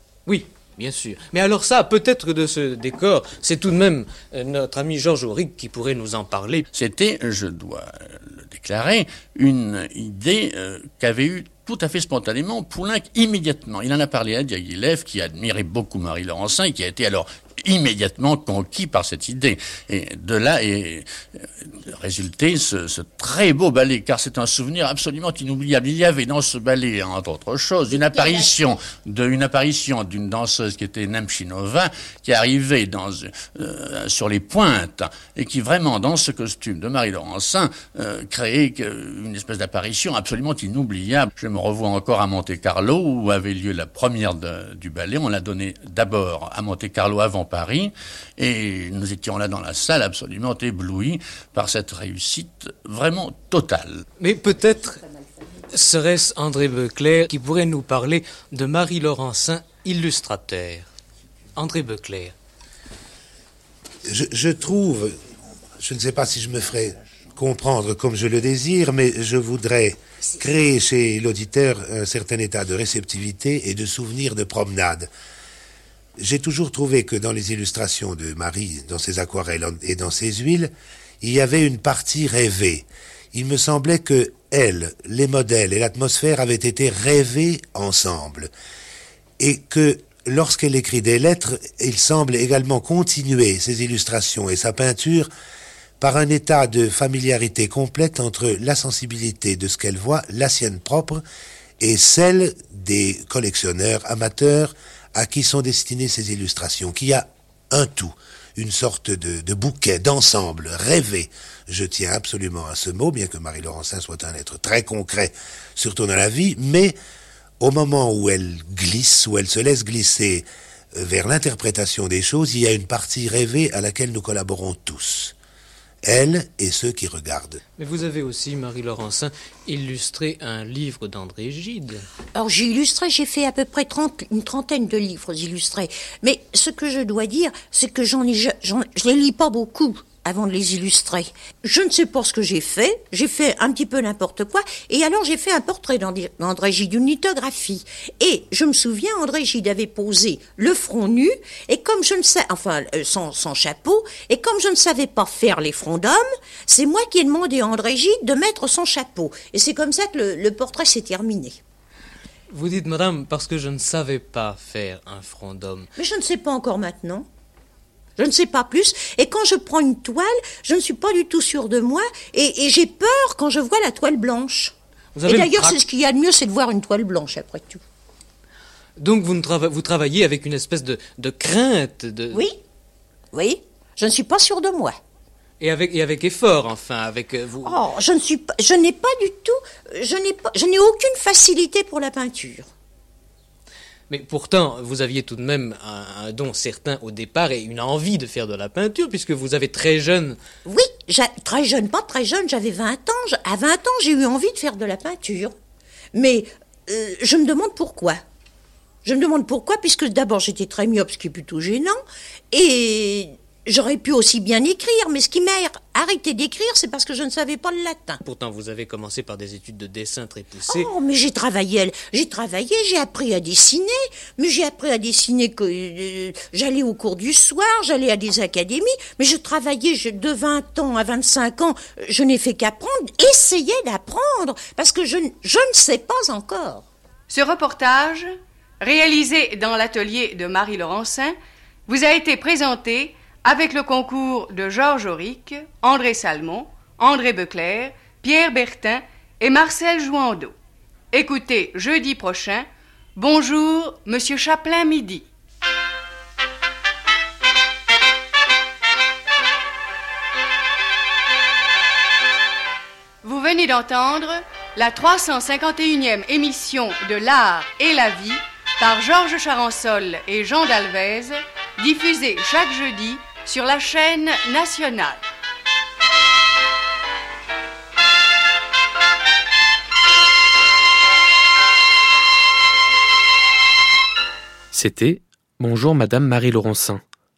Oui, bien sûr. Mais alors ça, peut-être de ce décor, c'est tout de même euh, notre ami Georges Auric qui pourrait nous en parler. C'était, je dois le déclarer, une idée euh, qu'avait eue tout à fait spontanément Poulenc immédiatement. Il en a parlé à Diaghilev, qui admirait beaucoup Marie Laurencin et qui a été alors immédiatement conquis par cette idée. Et de là est euh, résulté ce, très beau ballet, car c'est un souvenir absolument inoubliable. Il y avait dans ce ballet, entre autres choses, une apparition d'une danseuse qui était Nemchinova, qui arrivait dans, euh, sur les pointes et qui vraiment, dans ce costume de Marie Laurencin, euh, créait une espèce d'apparition absolument inoubliable. Je me revois encore à Monte Carlo où avait lieu la première du ballet. On l'a donné d'abord à Monte Carlo avant Paris et nous étions là dans la salle absolument éblouis par cette réussite vraiment totale. Mais peut-être serait-ce André Becler qui pourrait nous parler de Marie Laurencin, illustrateur. André Becler. je, je trouve, je ne sais pas si je me ferai comprendre comme je le désire, mais je voudrais créer chez l'auditeur un certain état de réceptivité et de souvenir de promenade. J'ai toujours trouvé que dans les illustrations de Marie, dans ses aquarelles et dans ses huiles, il y avait une partie rêvée. Il me semblait que elle, les modèles et l'atmosphère avaient été rêvés ensemble et que lorsqu'elle écrit des lettres, il semble également continuer ses illustrations et sa peinture par un état de familiarité complète entre la sensibilité de ce qu'elle voit, la sienne propre, et celle des collectionneurs amateurs à qui sont destinées ces illustrations, qui a un tout, une sorte de, bouquet, d'ensemble, rêvé. Je tiens absolument à ce mot, bien que Marie Laurencin soit un être très concret, surtout dans la vie, mais au moment où elle glisse, où elle se laisse glisser vers l'interprétation des choses, il y a une partie rêvée à laquelle nous collaborons tous. Elle et ceux qui regardent. Mais vous avez aussi, Marie Laurencin, illustré un livre d'André Gide. Alors j'ai illustré, j'ai fait à peu près 30, une trentaine de livres illustrés. Mais ce que je dois dire, c'est que j'en ai, je, j'en- je les lis pas beaucoup avant de les illustrer. Je ne sais pas ce que j'ai fait. J'ai fait un petit peu n'importe quoi. Et alors j'ai fait un portrait d'André Gide, une lithographie. Et je me souviens, André Gide avait posé le front nu. Et comme je ne sais, enfin euh, sans, sans chapeau, et comme je ne savais pas faire les fronts d'homme, c'est moi qui ai demandé à André Gide de mettre son chapeau. Et c'est comme ça que le, le portrait s'est terminé. Vous dites, madame, parce que je ne savais pas faire un front d'homme. Mais je ne sais pas encore maintenant. Je ne sais pas plus. Et quand je prends une toile, je ne suis pas du tout sûre de moi. Et, et j'ai peur quand je vois la toile blanche. Vous avez Et le d'ailleurs, c'est ce qu'il y a de mieux, c'est de voir une toile blanche après tout. Donc vous, ne trava- vous travaillez avec une espèce de, de crainte de... Oui, oui. Je ne suis pas sûre de moi. Et avec, et avec effort, enfin, avec euh, vous. Oh, je ne suis pas, je n'ai pas du tout, je n'ai pas, je n'ai aucune facilité pour la peinture. Mais pourtant, vous aviez tout de même un, un don certain au départ et une envie de faire de la peinture, puisque vous avez très jeune. Oui, très jeune, pas très jeune, j'avais 20 ans. À 20 ans, j'ai eu envie de faire de la peinture. Mais euh, je me demande pourquoi. Je me demande pourquoi, puisque d'abord j'étais très myope, ce qui est plutôt gênant, et J'aurais pu aussi bien écrire, mais ce qui m'a arrêté d'écrire, c'est parce que je ne savais pas le latin. Pourtant, vous avez commencé par des études de dessin très poussées. Oh, mais j'ai travaillé, j'ai travaillé, j'ai appris à dessiner, mais j'ai appris à dessiner que euh, j'allais au cours du soir, j'allais à des académies, mais je travaillais je, de 20 ans à 25 ans, je n'ai fait qu'apprendre, essayer d'apprendre, parce que je, je ne sais pas encore. Ce reportage, réalisé dans l'atelier de Marie Laurencin, vous a été présenté avec le concours de Georges Auric, André Salmon, André Beclerc, Pierre Bertin et Marcel Jouandeau. Écoutez jeudi prochain. Bonjour, Monsieur Chaplin Midi. Vous venez d'entendre la 351e émission de L'Art et la Vie par Georges Charançol et Jean Dalvez, diffusée chaque jeudi sur la chaîne nationale. C'était Bonjour Madame Marie Laurencin,